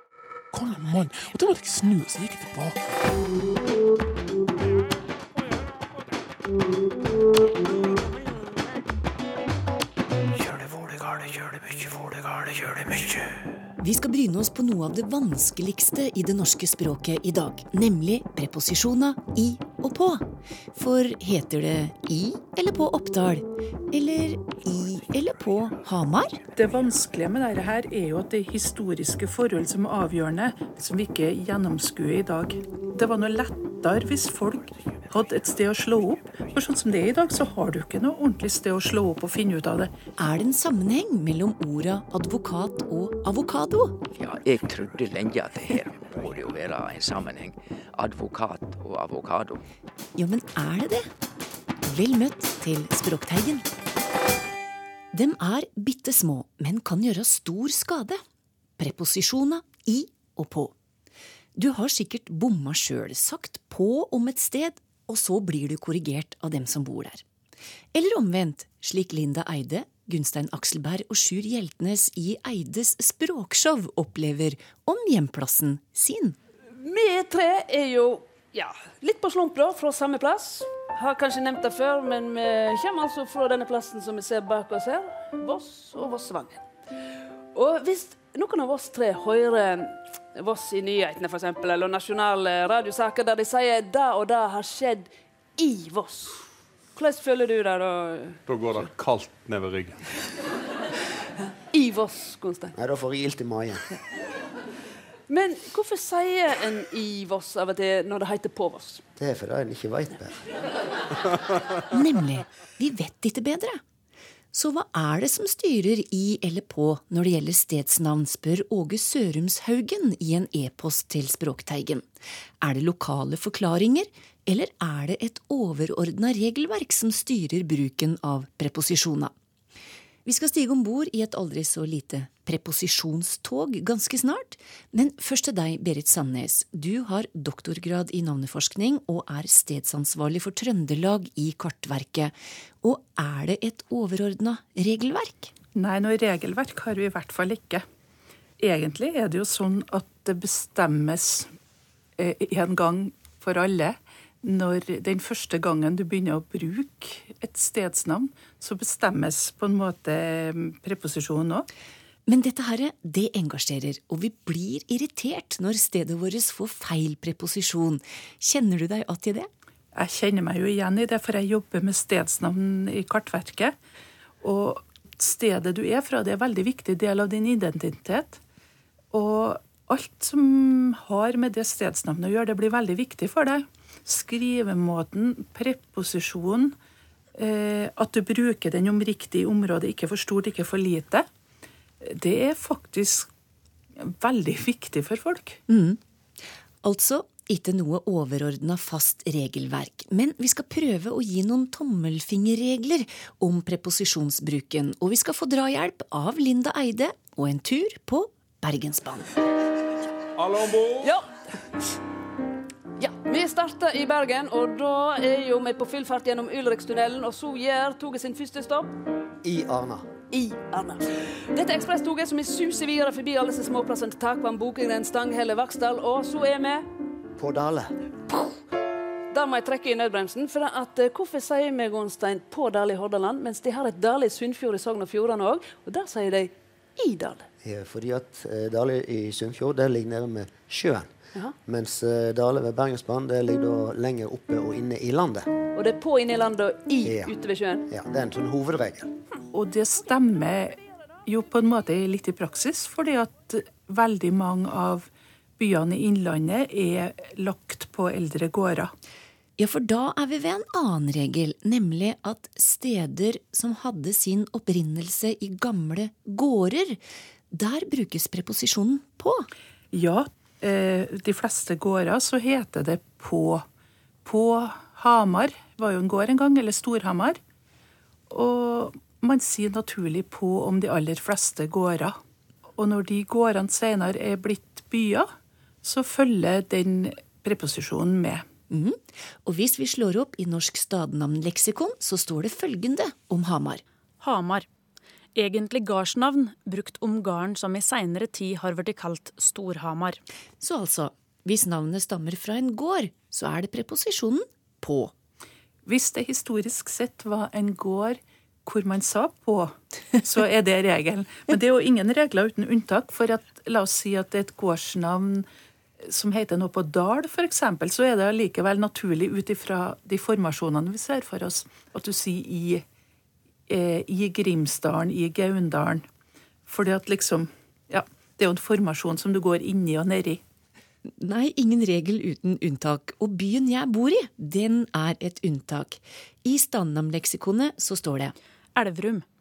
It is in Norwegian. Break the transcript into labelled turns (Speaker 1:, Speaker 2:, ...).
Speaker 1: Kom igjen, mann. Og da måtte jeg snu, så gikk jeg tilbake.
Speaker 2: Vi skal bryne oss på noe av det vanskeligste i det norske språket i dag, nemlig preposisjoner i og på. For heter det i eller på Oppdal? Eller i eller på Hamar?
Speaker 3: Det vanskelige med dette her er jo at det er historiske forhold som er avgjørende, som vi ikke gjennomskuer i dag. Det var noe lettere hvis folk hadde et sted å slå opp. For sånn som det er i dag, så har du ikke noe ordentlig sted å slå opp og finne ut av det.
Speaker 2: Er det en sammenheng mellom orda advokat og avokado?
Speaker 4: Ja, jeg trodde lenge at det her må det jo være en sammenheng. Advokat og avokado.
Speaker 2: Jo, men er det det? Vel møtt til Språkteigen. Dem er bitte små, men kan gjøre stor skade. Preposisjoner i og på. Du har sikkert bomma sjøl, sagt på om et sted, og så blir du korrigert av dem som bor der. Eller omvendt, slik Linda Eide, Gunstein Akselberg og Sjur Hjeltnes i Eides språkshow opplever om hjemplassen sin.
Speaker 5: Vi tre er jo ja, litt på slump, da, fra samme plass. Har kanskje nevnt det før, men vi kommer altså fra denne plassen som vi ser bak oss her. Voss og Vossvangen. Og hvis noen av oss tre hører Voss i nyhetene, f.eks., eller nasjonale radiosaker der de sier det og det har skjedd i Voss, hvordan føler du det da?
Speaker 6: Da går det kaldt nedover ryggen.
Speaker 5: I Voss, Konstein.
Speaker 7: Nei, da får jeg ilt i magen.
Speaker 5: Men hvorfor sier en i Voss av og til når det heter på Voss?
Speaker 7: Det er fordi en ikke veit bedre.
Speaker 2: Nemlig, vi vet ikke bedre. Så hva er det som styrer i eller på når det gjelder stedsnavn, spør Åge Sørumshaugen i en e-post til Språkteigen. Er det lokale forklaringer, eller er det et overordna regelverk som styrer bruken av preposisjoner? Vi skal stige om bord i et aldri så lite preposisjonstog ganske snart. Men først til deg, Berit Sandnes. Du har doktorgrad i navneforskning og er stedsansvarlig for Trøndelag i Kartverket. Og er det et overordna regelverk?
Speaker 3: Nei, noe regelverk har vi i hvert fall ikke. Egentlig er det jo sånn at det bestemmes eh, en gang for alle. Når den første gangen du begynner å bruke et stedsnavn, så bestemmes på en måte eh, preposisjonen òg.
Speaker 2: Men dette her, det engasjerer, og vi blir irritert når stedet vårt får feil preposisjon. Kjenner du deg igjen i det?
Speaker 3: Jeg kjenner meg jo igjen i det, for jeg jobber med stedsnavn i Kartverket. Og stedet du er fra, det er en veldig viktig del av din identitet. Og alt som har med det stedsnavnet å gjøre, det blir veldig viktig for deg. Skrivemåten, preposisjonen, eh, at du bruker den om riktig område, ikke for stort, ikke for lite. Det er faktisk veldig viktig for folk.
Speaker 2: Altså ikke noe overordna fast regelverk, men vi skal prøve å gi noen tommelfingerregler om preposisjonsbruken, og vi skal få drahjelp av Linda Eide og en tur på Bergensbanen.
Speaker 6: Alle om bord!
Speaker 5: Ja. Ja. Vi starter i Bergen, og da er jo vi på full fart gjennom Ulrikstunnelen. Og så gjør toget sin første stopp
Speaker 7: I Arna.
Speaker 5: i Arna. Dette er ekspresstoget som vi suser videre forbi alle disse småplassene til Takvam, Bokengren, Stanghelle, Vaksdal, og så er vi
Speaker 7: På Dale.
Speaker 5: Da må jeg trekke i nødbremsen. For at, eh, hvorfor sier vi Gonstein på Dale i Hordaland, mens de har et Dale i Sunnfjord i Sogn og Fjordane òg? Og der sier de i Dale.
Speaker 7: Ja, fordi at eh, Dale i Sunnfjord der ligger nede med sjøen.
Speaker 5: Jaha.
Speaker 7: Mens eh, Dale ved Bergensbanen det ligger da lenger oppe og inne i landet.
Speaker 5: Og det er på inne i landet og i
Speaker 7: Ja.
Speaker 5: ute ved sjøen.
Speaker 7: Ja, Det er en sånn hovedregel.
Speaker 3: Og det stemmer jo på en måte litt i praksis, fordi at veldig mange av byene i Innlandet er lagt på eldre gårder.
Speaker 2: Ja, for da er vi ved en annen regel, nemlig at steder som hadde sin opprinnelse i gamle gårder, der brukes preposisjonen på.
Speaker 3: Ja, de fleste gårder så heter det på. På Hamar var jo en gård en gang, eller Storhamar. Og man sier naturlig på om de aller fleste gårder. Og når de gårdene senere er blitt byer, så følger den preposisjonen med.
Speaker 2: Mm. Og hvis vi slår opp i Norsk stadnavnleksikon, så står det følgende om Hamar.
Speaker 8: Hamar.
Speaker 9: Egentlig gardsnavn brukt om gården som i seinere tid har blitt kalt Storhamar.
Speaker 2: Så altså, hvis navnet stammer fra en gård, så er det preposisjonen på.
Speaker 3: Hvis det historisk sett var en gård hvor man sa på, så er det regelen. Men det er jo ingen regler uten unntak. For at, la oss si at det er et gårdsnavn som heter noe på Dal, f.eks., så er det allikevel naturlig ut ifra de formasjonene vi ser for oss, at du sier i, eh, i Grimsdalen, i Gaundalen. Fordi at liksom Ja, det er jo en formasjon som du går inni og nedi.
Speaker 2: Nei, ingen regel uten unntak. Og byen jeg bor i, den er et unntak. I Standnamleksikonet så står det
Speaker 9: Elverum.